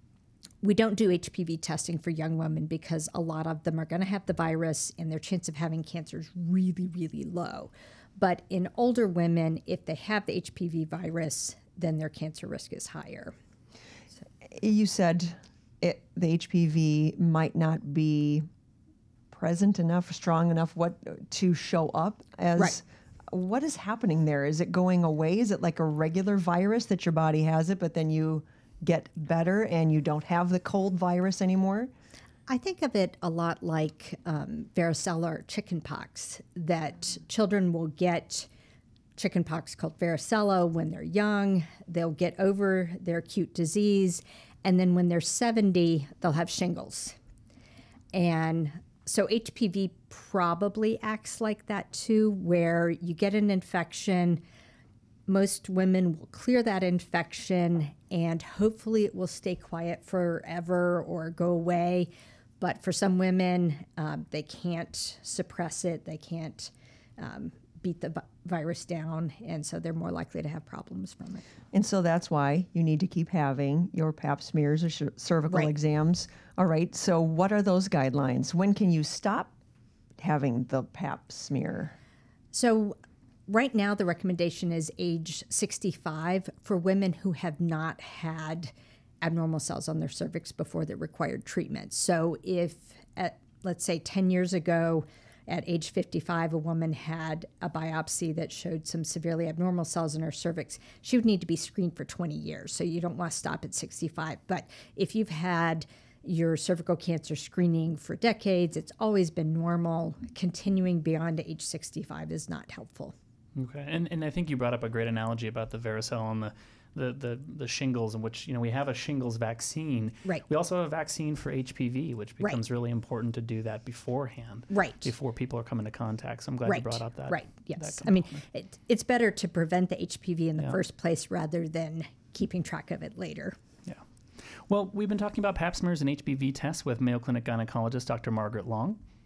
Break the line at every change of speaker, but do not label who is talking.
we don't do HPV testing for young women because a lot of them are going to have the virus and their chance of having cancer is really, really low. But in older women, if they have the HPV virus, then their cancer risk is higher.
You said it, the HPV might not be present enough, strong enough, what to show up as.
Right.
What is happening there? Is it going away? Is it like a regular virus that your body has it, but then you get better and you don't have the cold virus anymore?
I think of it a lot like um, varicella or chickenpox, that children will get chickenpox called varicella when they're young. They'll get over their acute disease. And then when they're 70, they'll have shingles. And so HPV probably acts like that too, where you get an infection. Most women will clear that infection and hopefully it will stay quiet forever or go away. But for some women, um, they can't suppress it, they can't um, beat the virus down, and so they're more likely to have problems from it.
And so that's why you need to keep having your pap smears or sh- cervical
Right.
exams. All right. So, what are those guidelines? When can you stop having the pap smear?
So, right now, the recommendation is age 65 for women who have not had abnormal cells on their cervix before that required treatment. So, if at, let's say 10 years ago, at age 55, a woman had a biopsy that showed some severely abnormal cells in her cervix, she would need to be screened for 20 years. So, you don't want to stop at 65. But if you've had your cervical cancer screening for decades, it's always been normal. Continuing beyond age 65 is not helpful.
Okay, and and I think you brought up a great analogy about the varicella and the. The, the, the shingles in which you know we have a shingles vaccine
Right.
we also have a vaccine for hpv which
Right.
becomes really important to do that beforehand
Right.
before people are coming to contact so i'm glad
right.
you brought up that
right.
that
Yes. I mean, it, it's better to prevent the HPV in the
Yeah.
first place rather than keeping track of it later.
yeah well we've been talking about pap smears and hpv tests with mayo clinic gynecologist dr margaret long